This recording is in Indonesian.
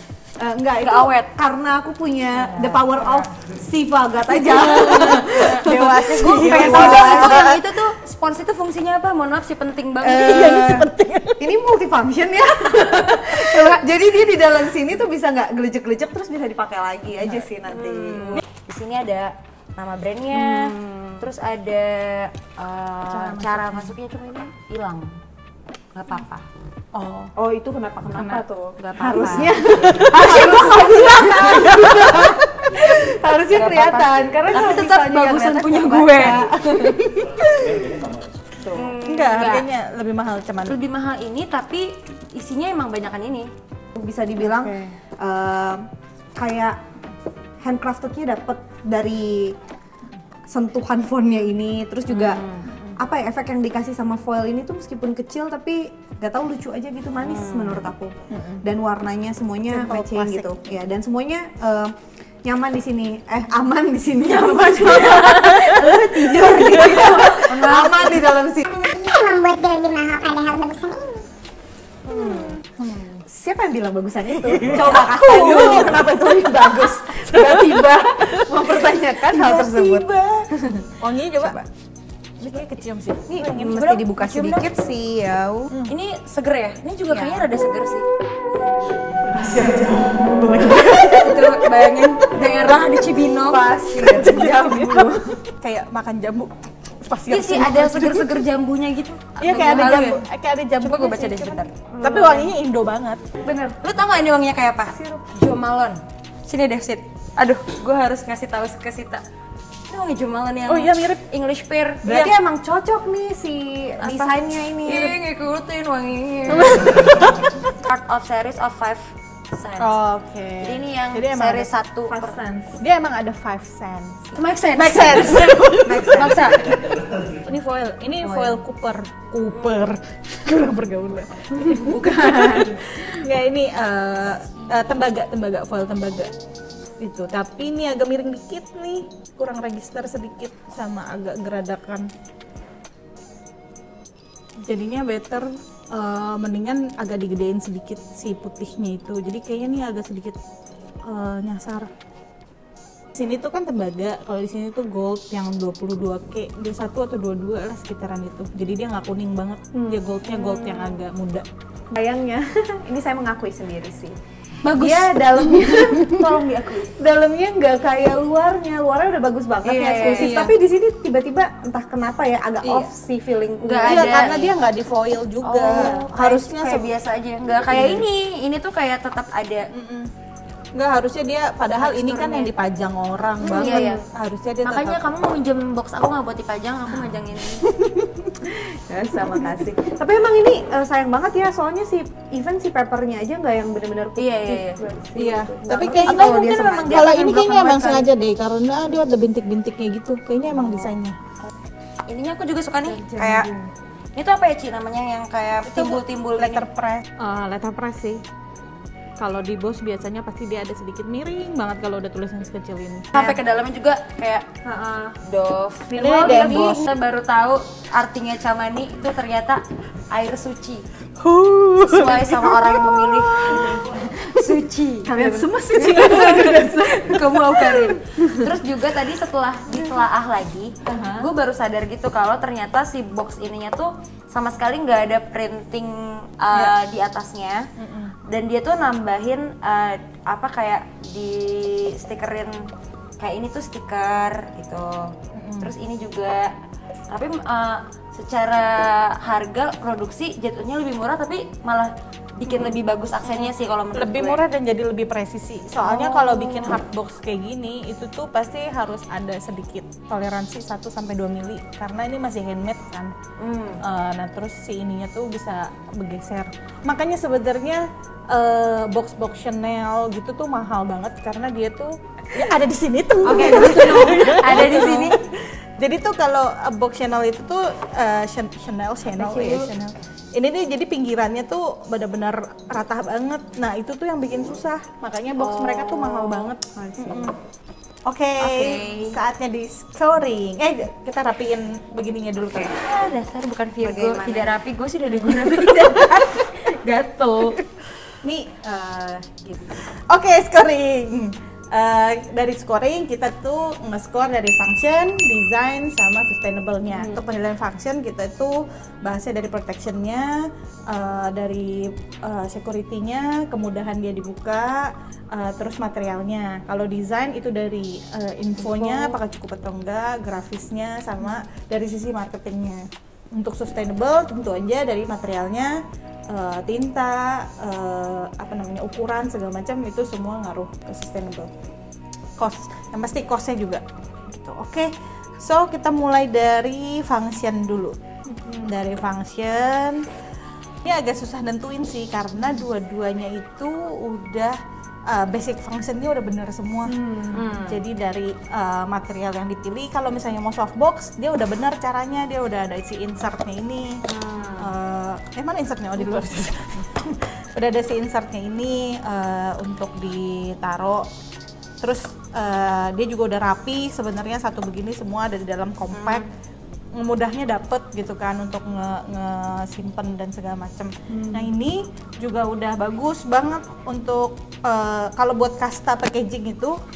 Eh, enggak, itu awet. karena aku punya the power of Siva Gat aja. dewasa gue Iya, pengen tahu dong itu yang itu tuh spons itu fungsinya apa? Mohon maaf sih penting banget. Iya, ini sih penting. ini multifunction ya. Jadi dia di dalam sini tuh bisa nggak gelecek-gelecek terus bisa dipakai lagi aja sih nanti. Di sini ada nama brandnya, terus ada uh, cara, masuknya cuma ini hilang, nggak apa-apa. oh Oh itu kenapa kenapa tuh? Nggak apa-apa. Harusnya harusnya gua nggak bilang harusnya kelihatan karena Tapi kalau tetap bagusan punya gue. baca. enggak harganya lebih mahal cuman Lebih mahal ini tapi isinya emang banyakan ini. bisa dibilang Oke. eh, kayak handcraftednya dapet dari sentuhan fontnya ini terus juga apa ya efek yang dikasih sama foil ini tuh meskipun kecil tapi gak tahu lucu aja gitu manis menurut aku. Dan warnanya semuanya Simple, matching gitu. Ya dan semuanya eh, nyaman di sini. Eh aman di sini. Nyaman tidur gitu. Aman di dalam sini. Yang membuat mahal padahal bagusan ini? Siapa yang bilang bagusan itu? Coba kasih dulu kenapa itu lebih bagus. Tiba-tiba mempertanyakan hal tersebut. wanginya coba, ini kayak kecium sih Ini Wangi mesti dibuka Cium sedikit sih ya. Ini seger ya? Ini juga kayaknya rada seger sih. itu bayangin daerah di Cibinong. Pasir jambu. kayak makan jambu pasti Iya sih ada seger-seger jambunya gitu. Iya kayak ada jambu, ya? kayak ada jambu. Coba gue baca deh sebentar. Tapi wanginya Indo banget. Bener. Lu tau gak ini wanginya kayak apa? Jomalon. Sini deh, Sit. Aduh, gue harus ngasih tahu ke Sita. Wangi Jomalon yang Oh iya, mirip. English pear. Berarti emang cocok nih si desainnya ini. Iya, ngikutin wanginya. Art of series of five cents. Oke. Jadi ini yang Jadi ada- satu per dia emang ada five cents. Make sense. Make sense. Maksa. ini foil, ini foil Cooper. Cooper. Kurang bergaulan. Bukan. Enggak ini eh, eh, tembaga, tembaga, foil tembaga. Itu, tapi ini agak miring dikit nih, kurang register sedikit sama agak geradakan. Jadinya better eh, mendingan agak digedein sedikit si putihnya itu. Jadi kayaknya ini agak sedikit eh, nyasar. Sini tuh kan tembaga, kalau di sini tuh gold yang 22k, dia satu atau 22 lah sekitaran itu. Jadi dia nggak kuning banget, dia goldnya gold yang agak muda. Sayangnya, ini saya mengakui sendiri sih. Bagus. Dia dalamnya Tolong diakui. dalamnya nggak kayak luarnya. Luarnya udah bagus banget Iya, ya eksklusif. iya. Tapi di sini tiba-tiba entah kenapa ya agak Iya. off si feeling. Nggak Iya, ada. karena dia nggak di foil juga. Oh, harusnya kayak se- biasa aja. Enggak kayak ini. Ini tuh kayak tetap ada. nggak harusnya dia padahal ini kan yang dipajang orang banget. iya, iya. Harusnya dia Makanya tetap kamu mau minjem box aku nggak buat dipajang, aku majang ini. Ya, sama kasih. Tapi emang ini eh, sayang banget ya, soalnya si even si papernya aja nggak yang bener-bener putih. Iya, iya, iya. Iya, Nggak tapi kayaknya kalau dia memang dia kalau ini kayaknya emang sengaja deh karena dia ada bintik-bintiknya gitu. Kayaknya emang desainnya. Ininya aku juga suka nih. Kayak ini tuh apa ya Ci namanya yang kayak timbul-timbul letter gini. press. Eh, letter press sih. Kalau di bos biasanya pasti dia ada sedikit miring banget kalau udah tulisan sekecil ini. Sampai ke dalamnya juga kayak Heeh. Dove. Ini ada emboss. kita baru tahu artinya Camani itu ternyata air suci. Sesuai sama orang yang memilih. Suci. Kalian semua suci. kamu Karin terus juga tadi setelah ditelaah lagi gue baru sadar gitu kalau ternyata si box ininya tuh sama sekali nggak ada printing uh, di atasnya. Dan dia tuh nambahin uh, apa kayak di stikerin kayak ini tuh stiker gitu. Terus ini juga tapi uh, secara harga produksi jatuhnya lebih murah tapi malah bikin lebih bagus aksennya sih kalau menurut lebih gue. murah dan jadi lebih presisi. Soalnya kalau bikin hardbox kayak gini itu tuh pasti harus ada sedikit toleransi 1 sampai 2 mili karena ini masih handmade kan. Hmm. Eh, nah terus si ininya tuh bisa bergeser. Makanya sebenarnya eh, box-box Chanel gitu tuh mahal banget karena dia tuh ya ada di sini tuh. Oke, ada di sini. Jadi tuh kalau uh, box Chanel itu tuh uh, Chan- Chanel Chanel ya Chanel. Ini nih jadi pinggirannya tuh benar-benar rata banget. Nah itu tuh yang bikin susah. Makanya box mereka tuh mahal banget. Mm-mm. Oke, saatnya di scoring. Eh kita rapiin begininya dulu kan. Ah, dasar bukan Virgo, Bagaimana? tidak rapi. Gue sih udah digunakan gatel. Nih eh, gitu. Oke, scoring. Eh, dari scoring kita tuh nge-score dari function, design, sama sustainable-nya. Untuk penilaian function kita itu bahasnya dari protection-nya, eh, dari eh, security-nya, kemudahan dia dibuka, eh, terus materialnya. Kalau desain itu dari eh, infonya, apakah cukup atau enggak, grafisnya, sama dari sisi marketingnya. Untuk sustainable tentu aja dari materialnya, eh, tinta, eh, apa namanya ukuran segala macam itu semua ngaruh ke sustainable. Cost, yang pasti costnya juga. Gitu. Oke, so kita mulai dari function dulu. Dari function, ini agak susah nentuin sih karena dua-duanya itu udah uh, basic functionnya udah bener semua. Jadi dari uh, material yang dipilih, kalau misalnya mau softbox, dia udah bener caranya, dia udah ada si insertnya ini. Uh, eh mana insertnya? Oh di luar. udah ada si insertnya ini uh, untuk ditaro. Terus uh, dia juga udah rapi. Sebenarnya satu begini semua ada di dalam compact. Mudahnya dapet gitu kan untuk nge, nge-simpen dan segala macem. Nah ini juga udah bagus banget untuk uh, kalau buat kasta packaging itu